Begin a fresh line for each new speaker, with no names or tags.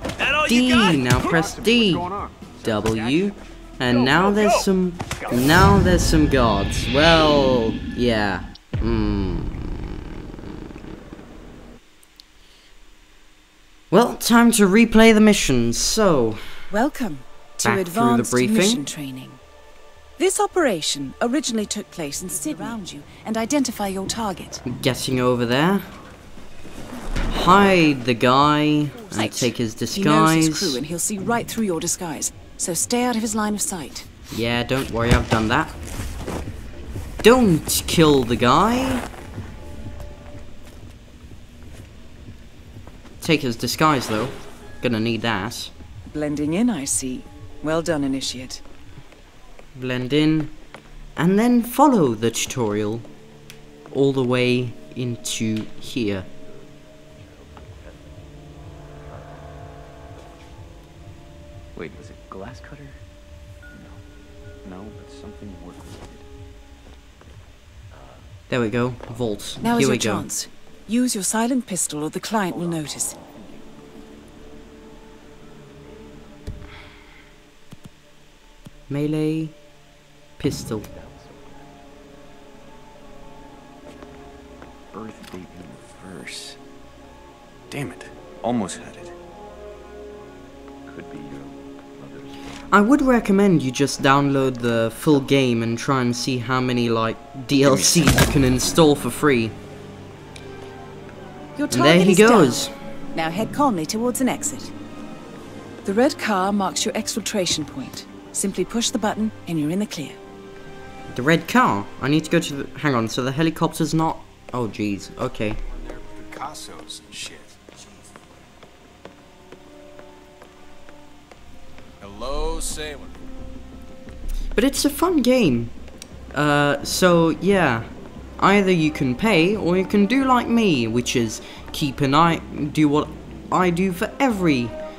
That all
D.
you got?
Now press D. W. And now there's some. Now there's some guards. Well, yeah. Hmm. Well, time to replay the mission, So,
Welcome to
Back through the
Advanced
briefing.
Mission Training. This operation originally took place in Sydney. Around you and identify your target.
getting over there. Hide the guy and
Right.
take his disguise.
He knows his crew and he'll see right through your disguise. So stay out of his line of sight.
Yeah, don't worry, I've done that. Don't kill the guy. Take his disguise though. Gonna need that.
Blending in, I see. Well done, Initiate.
Blend in. And then follow the tutorial all the way into here.
Glass cutter? No. No, but something work related.
There we go. Vault.
Now
here
is
we
your
go.
chance. Use your silent pistol or the client will notice.
Melee. Pistol.
Birth date in reverse. Damn it. Almost had it. Could be your mother's.
I would recommend you just download the full game and try and see how many like DLCs you can install for free.
Your
And there he
is down.
goes.
Now head calmly towards an exit. The red car marks your exfiltration point. Simply push the button and you're in the clear.
The red car. I need to go to the. Hang on. So the helicopter's not. Oh jeez. Okay.
They're Picasso's and shit. Sailor.
But it's a fun game. Uh, so yeah. Either you can pay or you can do like me, which is keep an eye, do what I do for every